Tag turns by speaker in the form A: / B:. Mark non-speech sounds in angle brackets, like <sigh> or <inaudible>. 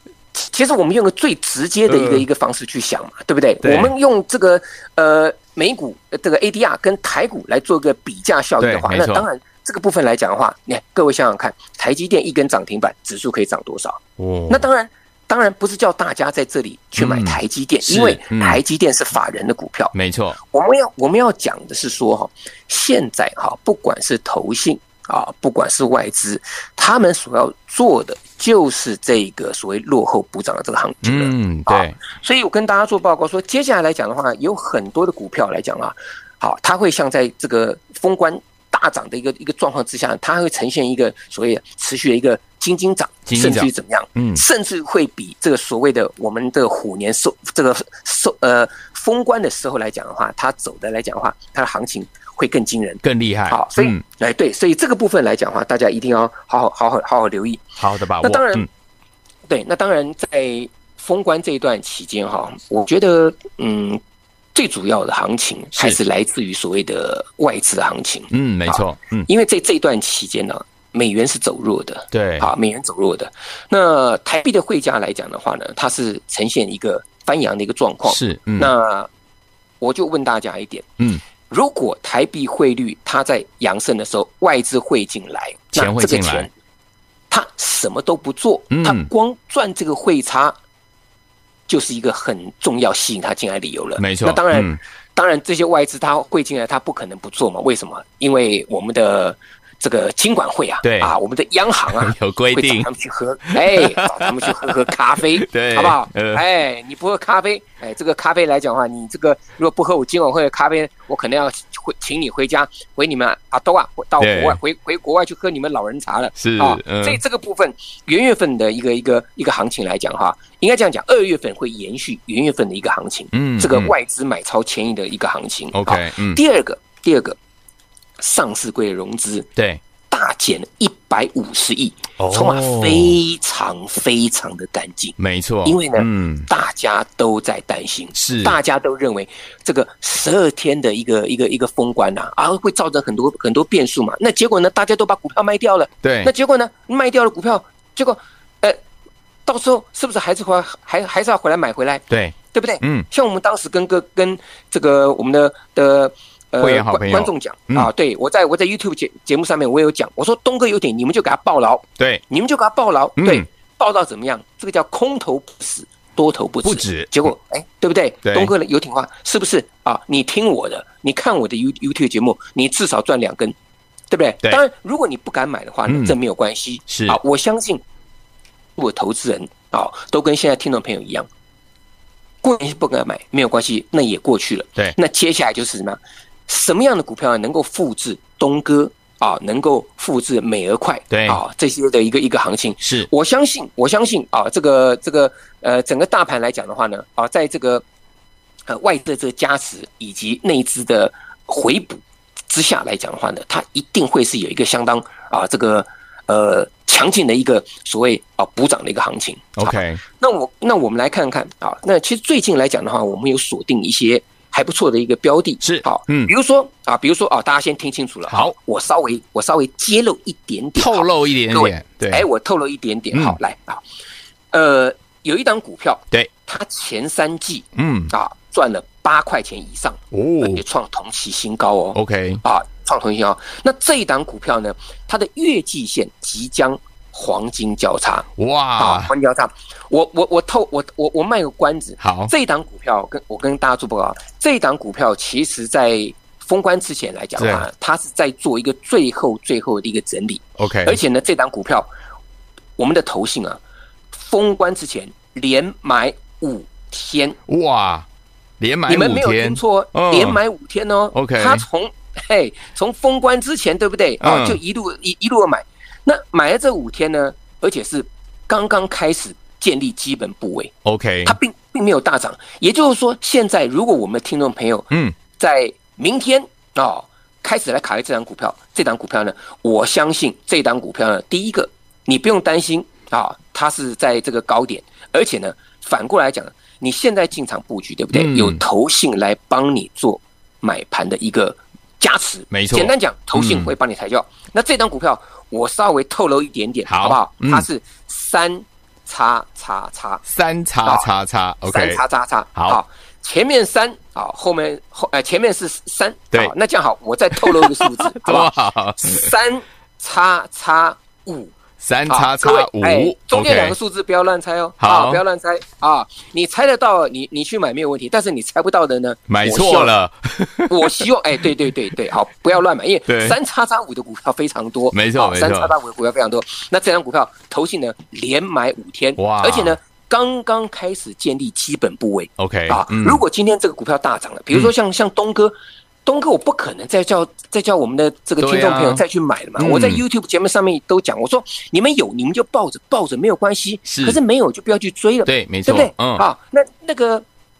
A: 其其实我们用个最直接的一
B: 呃
A: 个一个方式去想嘛，对不对？
B: 对
A: 我们用这个呃美股呃这个 ADR 跟台股来做个比价效应的话，
B: 对没
A: 那
B: 错
A: 当然这个部分来讲的话，你看各位想想看，台积电一根涨停板指数可以涨多少？
B: 哦
A: 那当然。当然不是叫大家在这里去买台积电，
B: 嗯是
A: 因为
B: 嗯
A: 台积电是法人的股票。
B: 没错，
A: 我们要我们要讲的是说哈，现在哈，不管是投信啊，不管是外资，他们所要做的就是这个所谓落后补涨的这个行情了。
B: 嗯，
A: 好
B: 对，
A: 所以我跟大家做报告说，接下来来讲的话，有很多的股票来讲啊，好，它会像在这个封关大涨的一个一个状况之下，它会呈现一个所谓持续的一个金金涨，
B: 金金
A: 甚
B: 涨
A: 至于怎么样，
B: 嗯
A: 甚至会比这个所谓的我们的虎年收这个收呃封关的时候来讲的话，它走的来讲的话，它的行情会更惊人。
B: 更厉害，
A: 好，所以、
B: 嗯
A: 哎对，所以这个部分来讲的话，大家一定要好好好好好好留意。
B: 好的把握，
A: 那当然
B: 嗯
A: 对，那当然在封关这一段期间哈，我觉得嗯，最主要的行情
B: 是
A: 还是来自于所谓的外资的行情，
B: 嗯，没错，嗯，
A: 因为在这一段期间呢，美元是走弱的，
B: 对，
A: 好，美元走弱的。那台币的汇价来讲的话呢，它是呈现一个翻扬的一个状况。
B: 是，嗯，
A: 那我就问大家一点，
B: 嗯，
A: 如果台币汇率它在扬升的时候，外资汇进来，那
B: 钱会
A: 这
B: 进
A: 个
B: 来
A: 钱，他什么都不做，
B: 嗯
A: 他光赚这个汇差，就是一个很重要吸引他进来的理由了。
B: 没错
A: 那当然，
B: 嗯
A: 当然这些外资他汇进来，他不可能不做嘛？为什么？因为我们的。这个金管会啊，
B: 对
A: 啊，我们的央行
B: <laughs>，
A: 啊
B: 有规定
A: 会找他们去喝， <laughs> 哎，找他们去喝喝咖啡，
B: <laughs> 对
A: 好不好？
B: 呃
A: 哎，你不喝咖啡，哎，这个咖啡来讲的话，你这个如果不喝我今晚会的咖啡，我可能要回请你回家，回你们阿都啊，回到
B: 对
A: 国外，回回国外去喝你们老人茶了。
B: 是
A: 啊，
B: 嗯
A: 所以这个部分元月份的一个一个一个行情来讲哈，应该这样讲，二月份会延续元月份的一个行情，
B: 嗯
A: 这个
B: 嗯
A: 外资买超前亿的一个行情。
B: OK，
A: 好
B: 嗯
A: 第二个，第二个，上市柜的融资
B: 对，
A: 大减一百五十亿
B: 哦，
A: 筹码非常非常的干净。
B: 没错，
A: 因为呢，
B: 嗯，
A: 大家都在担心，
B: 是
A: 大家都认为这个十二天的一个一个一个封关呐、啊，会造成很多很多变数嘛。那结果呢，大家都把股票卖掉了，
B: 对
A: 那，结果呢，卖掉了股票，结果，呃，到时候是不是还是回来还还是要回来买回来，
B: 对，
A: 对不对？
B: 嗯，
A: 像我们当时跟个跟这个我们的的。呃
B: 会员好朋
A: 观
B: 友
A: 观众讲
B: 嗯
A: 啊，对我在我在 YouTube 节节目上面我也有讲，我说东哥有点，你们就给他抱牢，
B: 对，
A: 你们就给他抱牢，
B: 嗯
A: 对，抱到怎么样？这个叫空头不死，多头不止。
B: 不止嗯
A: 结果哎，对不对？
B: 对
A: 东哥的游艇话是不是啊？你听我的，你看我的 You YouTube 节目，你至少赚两根，对不对？
B: 对
A: 当然，如果你不敢买的话，
B: 嗯
A: 那这没有关系。
B: 是
A: 啊，我相信，如果投资人啊，都跟现在听众朋友一样，过年不敢买没有关系，那也过去了。
B: 对
A: 那接下来就是什么样？什么样的股票能够复制东哥啊？能够复制美而快
B: 对
A: 啊这些的一个一个行情？
B: 是，
A: 我相信，我相信啊，这个这个呃，整个大盘来讲的话呢，啊，在这个呃外资的这个加持以及内资的回补之下来讲的话呢，它一定会是有一个相当啊这个呃强劲的一个所谓啊补涨的一个行情。
B: OK，
A: 那我那我们来看看啊，那其实最近来讲的话，我们有锁定一些还不错的一个标的，
B: 是
A: 好，
B: 嗯
A: 比如说啊，比如说啊，大家先听清楚了，
B: 好，
A: 我稍微我稍微揭露一点点，
B: 透
A: 好
B: 露一点
A: 各位
B: 点，对，
A: 哎，我透露一点点，
B: 嗯
A: 好，来啊，呃，有一档股票，
B: 对，
A: 它前三季
B: 嗯，
A: 啊赚了八块钱以上，
B: 哦
A: 而且创同期新高哦。
B: ，OK，
A: 啊，创同期新高。那这一档股票呢，它的月季线即将黄金交叉啊，
B: 哇，
A: 黄金交叉。我我我透我我我卖个关子，
B: 好，
A: 这一档股票跟我跟大家做报告，啊这一档股票其实在封关之前来讲的话，它是在做一个最后最后的一个整理，
B: ，OK，
A: 而且呢，这档股票我们的投信啊，封关之前连买五天，
B: 哇，连买
A: 你们
B: 五
A: 没有
B: 天
A: 听，错，
B: 嗯
A: 连买五天哦。
B: OK
A: 他从嘿从封关之前，对不对？啊，
B: 嗯
A: 就一路一一路买，那买了这五天呢，而且是刚刚开始建立基本部位，
B: ，OK，
A: 它并并没有大涨。也就是说，现在如果我们的听众朋友
B: 嗯，
A: 在明天哦开始来卡位这档股票，这档股票呢，我相信这档股票呢，第一个你不用担心啊、它是在这个高点，而且呢，反过来讲，你现在进场布局，对不对？
B: 嗯
A: 有投信来帮你做买盘的一个加持，
B: 没错
A: 简单讲，投信
B: 嗯
A: 会帮你抬轿。那这档股票我稍微透露一点点，
B: 好
A: 好不好？
B: 嗯
A: 它是三叉叉叉。
B: 三叉叉叉
A: 三
B: ，OK，
A: 叉叉叉，
B: 好
A: 前面三啊、后面后呃前面是三，
B: 对
A: 好那这样好，我再透露一个数
B: <laughs>
A: 字，好不
B: 多
A: 好？
B: 好，
A: 三叉叉五，
B: 三
A: 好
B: 叉叉
A: 各位
B: 五
A: 哎中间两
B: ，OK，
A: 个数字不要乱猜哦，
B: 好
A: 啊不要乱猜啊，你猜得到，你你去买没有问题，但是你猜不到的呢，
B: 买
A: 我希
B: 错
A: 望，
B: 了，
A: 我希望哎，对对对对，好，不要乱买，因
B: 对
A: 为三叉叉五的股票非常多，
B: 没错
A: 好
B: 没错
A: 三叉叉五的股票非常多。那这张股票投信呢连买五天，
B: 哇
A: 而且呢刚刚开始建立基本部位
B: OK，
A: 啊。
B: 嗯
A: 如果今天这个股票大涨了，比如说像像东哥。东哥，我不可能再叫再叫我们的这个
B: 对啊
A: 听众朋友再去买了嘛！
B: 嗯
A: 我在 YouTube 节目上面都讲，我说你们有你们就抱着抱着没有关系，
B: 是
A: 可是没有就不要去追了。
B: 对，没
A: 对
B: 错
A: 不对，？
B: 嗯，
A: 啊，那那个